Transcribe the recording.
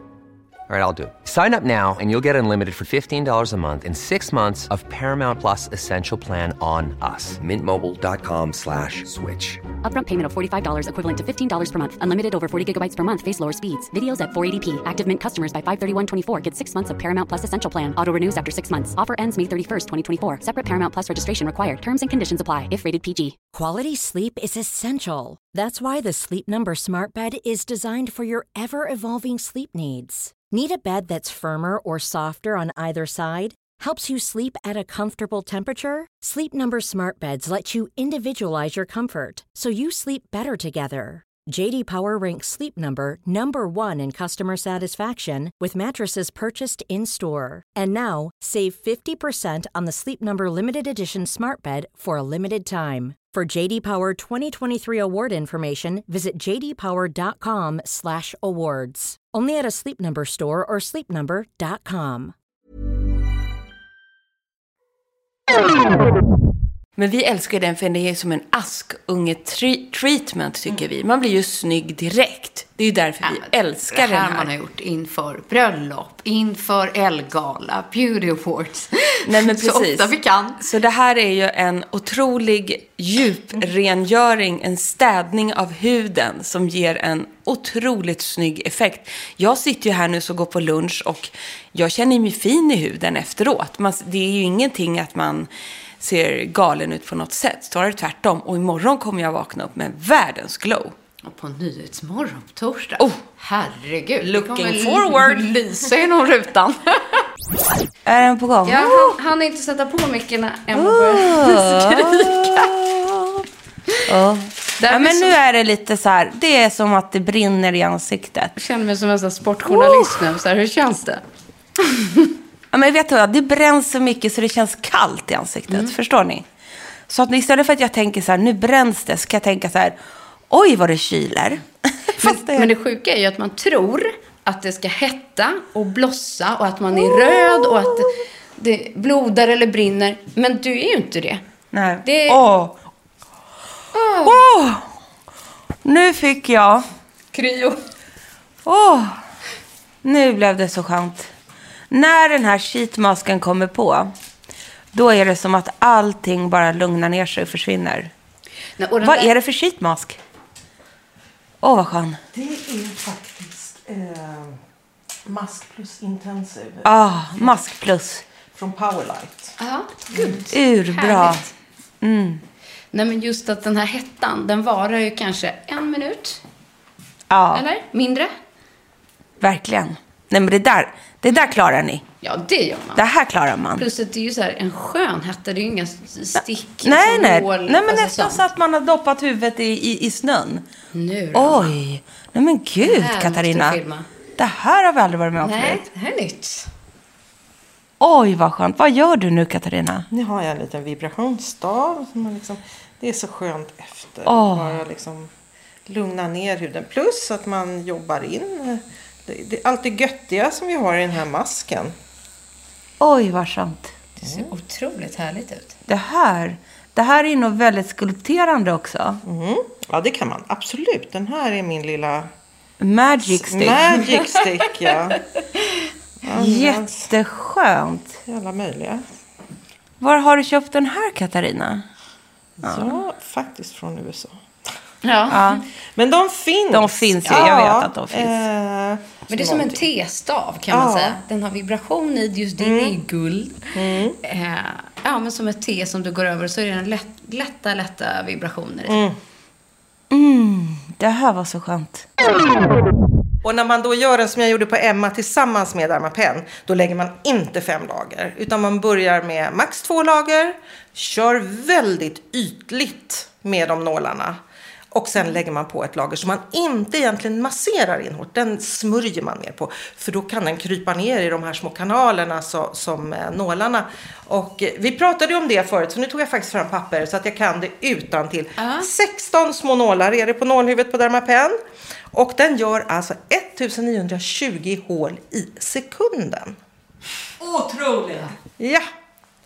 All right, I'll do it. Sign up now and you'll get unlimited for $15 a month in six months of Paramount Plus Essential Plan on us. Mintmobile.com slash switch. Upfront payment of $45 equivalent to $15 per month. Unlimited over 40 gigabytes per month. Face lower speeds. Videos at 480p. Active Mint customers by 531.24 get six months of Paramount Plus Essential Plan. Auto renews after six months. Offer ends May 31st, 2024. Separate Paramount Plus registration required. Terms and conditions apply if rated PG. Quality sleep is essential. That's why the Sleep Number Smart Bed is designed for your ever evolving sleep needs. Need a bed that's firmer or softer on either side? Helps you sleep at a comfortable temperature? Sleep Number Smart Beds let you individualize your comfort so you sleep better together. JD Power ranks Sleep Number number 1 in customer satisfaction with mattresses purchased in-store. And now, save 50% on the Sleep Number limited edition Smart Bed for a limited time. For JD Power 2023 award information, visit jdpower.com/awards. Only at a Sleep Number store or sleepnumber.com. Men vi älskar den för den är som en askunge-treatment tycker vi. Man blir ju snygg direkt. Det är ju därför vi Ja, men älskar det den här här. man har gjort inför bröllop, inför Elgala, Beauty Awards. Nej, men Så precis. ofta vi kan. Så det här är ju en otrolig djuprengöring, en städning av huden som ger en otroligt snygg effekt. Jag sitter ju här nu och går på lunch och jag känner mig fin i huden efteråt. Man, det är ju ingenting att man ser galen ut på något sätt, snarare tvärtom. Och imorgon kommer jag vakna upp med världens glow. Och på Nyhetsmorgon på torsdag. Oh. Herregud. Looking forward. lysa genom rutan. Är den på gång? ja, han, han inte sätta på micken när Emma börjar skrika. Ja. Men så- nu är det lite så här, det är som att det brinner i ansiktet. Jag känner mig som en sån sportjournalist nu. Så här, hur känns det? Ja, men vet du vad, det bränns så mycket så det känns kallt i ansiktet. Förstår ni? Så att istället för att jag tänker så här, nu bränns det, ska jag tänka så här, oj vad det kyler. Fast det, Men det sjuka är ju att man tror att det ska hetta och blossa och att man är röd och att det blodar eller brinner. Men du är ju inte det. nej. det- Åh. Åh. Nu fick jag, Kryo. åh, nu blev det så skönt. När den här sheetmasken kommer på, då är det som att allting bara lugnar ner sig och försvinner. Nej, och Vad där- är det för sheetmask? Åh, vad skön. Det är faktiskt eh, Mask Plus Intensive Ah, mask plus. från Powerlight. Ja, gud. Urbra. Härligt. Nej, men just att den här hettan, den varar ju kanske en minut. Ja, Eller? Mindre? verkligen. Nej, men det där, det där klarar ni. Ja, det gör man. Det här klarar man. Plus att det är ju så här en skön hetta. Det är ju inga stick. Nej, alltså nej. nål, nej, men alltså nästan sånt. så att man har doppat huvudet i, i, i snön. Nu då? Oj. Nej, men gud, Det Katarina. Det här har vi aldrig varit med om Nej, förut. det här är nytt. Oj, vad skönt. Vad gör du nu, Katarina? Nu har jag en liten vibrationsstav. Som man liksom, det är så skönt efter. Åh. Bara liksom lugna ner huden. Plus att man jobbar in det, det, allt det göttiga som vi har i den här masken. Oj, vad skönt. Det ser otroligt härligt ut. Det här, det här är nog väldigt skulpterande också. Mm. Ja, det kan man. Absolut. Den här är min lilla Magic stick. magic stick. Ja. Används Jätteskönt. i alla möjliga. Var har du köpt den här, Katarina? Ja, faktiskt från USA. Ja. Ja. Men de finns. De finns ju, jag vet att de finns. Eh, Men det är som en testav kan man Ja. säga. Den har vibration i, just det är guld. Eh, ja, men som ett te som du går över så är det en lätt, lätta, lätta vibrationer i. Mm, det här var så skönt. Och när man då gör den som jag gjorde på Emma tillsammans med Dermapen, då lägger man inte fem lager. Utan man börjar med max två lager, kör väldigt ytligt med de nålarna. Och sen lägger man på ett lager som man inte egentligen masserar in hårt. Den smörjer man mer på. För då kan den krypa ner i de här små kanalerna så, som eh, nålarna. Och eh, vi pratade ju om det förut, så nu tog jag faktiskt fram papper så att jag kan det utan till. 16 små nålar är det på nålhuvudet på Dermapen. Och den gör alltså 1920 hål i sekunden. Otroligt! Ja,